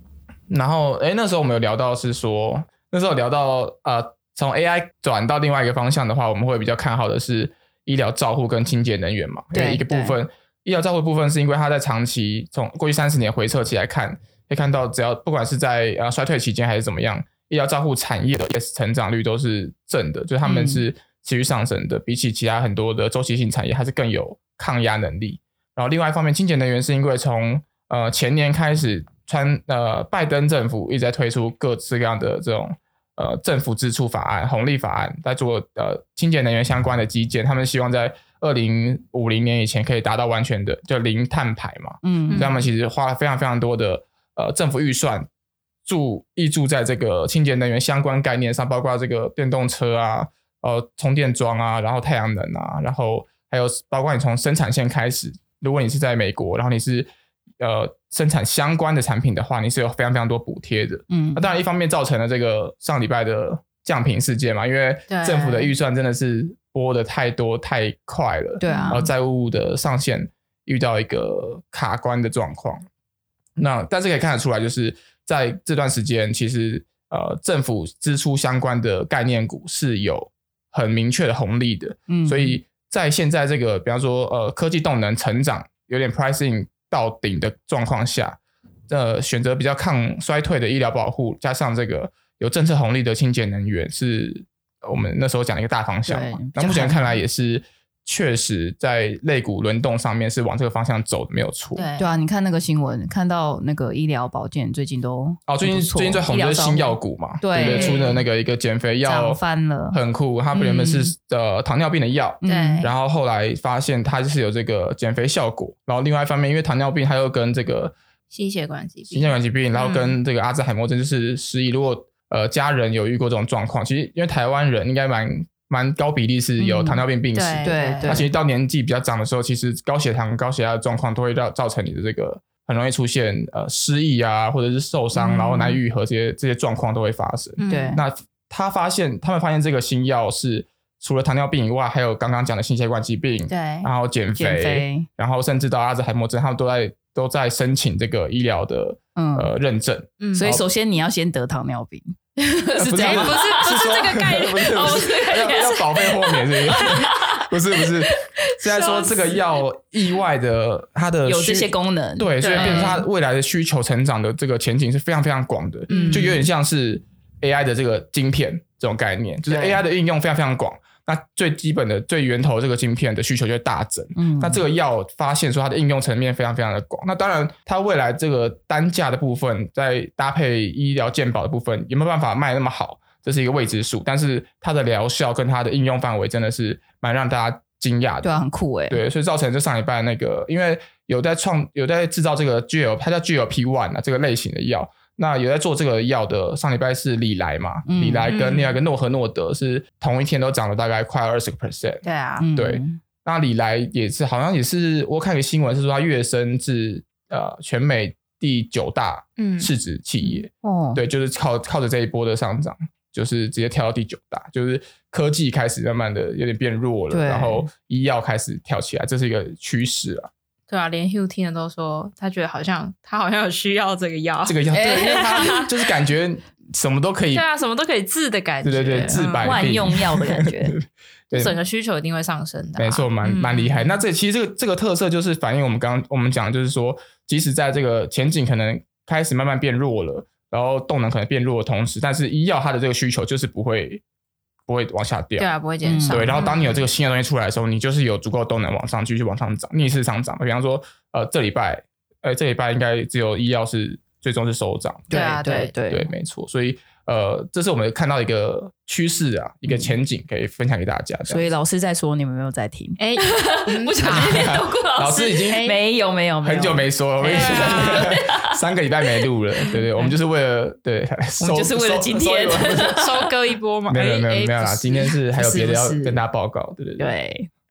然后，哎，那时候我们有聊到是说，那时候有聊到呃，从 AI 转到另外一个方向的话，我们会比较看好的是医疗照护跟清洁能源嘛，因对为一个部分医疗照护部分是因为它在长期从过去三十年回撤期来看，可以看到只要不管是在呃衰退期间还是怎么样，医疗照护产业的 ES 成长率都是正的，就是他们嗯是持续上升的，比起其他很多的周期性产业，它是更有抗压能力。然后另外一方面，清洁能源是因为从呃前年开始，川呃拜登政府一直在推出各式各样的这种呃政府支出法案、红利法案，在做呃清洁能源相关的基建，他们希望在二零五零年以前可以达到完全的就零碳排嘛，所嗯以他们其实花了非常非常多的呃政府预算。注意注在这个清洁能源相关概念上，包括这个电动车啊、呃充电桩啊，然后太阳能啊，然后还有包括你从生产线开始如果你是在美国，然后你是呃生产相关的产品的话，你是有非常非常多补贴的。嗯那，当然，一方面造成了这个上礼拜的降频事件嘛，因为对政府的预算真的是拨的太多太快了，对啊然后债务的上限遇到一个卡关的状况。那但是可以看得出来，就是在这段时间，其实呃政府支出相关的概念股是有很明确的红利的，嗯所以在现在这个，比方说呃科技动能成长有点 pricing 到顶的状况下，呃选择比较抗衰退的医疗保护，加上这个有政策红利的清洁能源，是呃我们那时候讲的一个大方向嘛对。那目前看来也是确实在类股轮动上面是往这个方向走的，没有错。对对啊，你看那个新闻，看到那个医疗保健最近都哦，最近很不错最近最红就是新药，股嘛，对不对？对出的那个一个减肥药涨翻了很酷，它原本是嗯呃糖尿病的药，医疗照顾对然后后来发现它是有这个减肥效果，然后另外一方面，因为糖尿病它又跟这个心血管疾心病血，管疾病，然后跟这个阿兹海默症就是失忆。如果呃家人有遇过这种状况，其实因为台湾人应该蛮蛮高比例是有嗯糖尿病病史，对对那、其实到年纪比较长的时候，其实高血糖、高血压的状况都会造造成你的这个很容易出现呃失忆啊，或者是受伤，嗯然后难以愈合这些这些状况都会发生。嗯对那他发现他们发现这个新药是除了糖尿病以外，还有刚刚讲的心血管疾病，对然后减肥，减肥，然后甚至到阿兹海默症，他们都在都在申请这个医疗的、嗯，呃认证。嗯所以首先你要先得糖尿病，呃是不这样不吗？是不是说这个概念不是哦不不是是这个概念要要保费豁免是不是？不是不是，现在说笑死这个药意外的它的有需这些功能，呃对，所以对变成它未来的需求成长的这个前景是非常非常广的，嗯就有点像是 AI 的这个晶片这种概念，就是对 AI 的应用非常非常广。那最基本的最源头这个晶片的需求就会大增，嗯，那这个药发现说它的应用层面非常非常的广，那当然它未来这个单价的部分，在搭配医疗健保的部分有没有办法卖那么好，这是一个未知数。但是它的疗效跟它的应用范围真的是蛮让大家惊讶对的。啊，很酷哎，对，所以造成就上礼拜那个，因为有在创有在制造这个 G L，它叫 G L P one 啊这个类型的药。那有在做这个药的，上礼拜是李来嘛，嗯李来跟嗯另外一个诺和诺德是同一天都涨了大概快二十个 percent。对啊，嗯对那李来也是，好像也是我看个新闻是说他跃升至呃全美第九大嗯市值企业，哦，对，就是靠靠着这一波的上涨，就是直接跳到第九大，就是科技开始慢慢的有点变弱了，对然后医药开始跳起来，这是一个趋势啊。对啊，连 Hugh 听了都说，他觉得好像他好像有需要这个药，这个药，对，因为它 就是感觉什么都可以对，啊，什么都可以治的感觉，对对对，治百嗯病，万用药的感 觉对整个需求一定会上升的啊，没错，蛮蛮厉害。嗯那这其实这个这个特色就是反映我们刚刚我们讲，就是说，即使在这个前景可能开始慢慢变弱了，然后动能可能变弱的同时，但是医药它的这个需求就是不会不会往下掉。对啊，不会减少，嗯对，然后当你有嗯这个新的东西出来的时候，你就是有足够的动能往上继续往上涨，逆势上涨。比方说，呃，这礼拜，呃，这礼拜应该只有医药是最终是收涨，对啊对对对，，没错。所以，呃，这是我们看到一个趋势啊，嗯一个前景可以分享给大家。这样所以老师在说，你们没有在 听， 哎，嗯不小心念到过老师师已经没有哦没有啊很久没说了，我已对经 三个礼拜没录了，对对，我们就是为了对，我们就是为了今天收割一波嘛， 没有没有哎没有哎没有不啦，是今天是还有别的要不是不是跟大家报告，对对对，对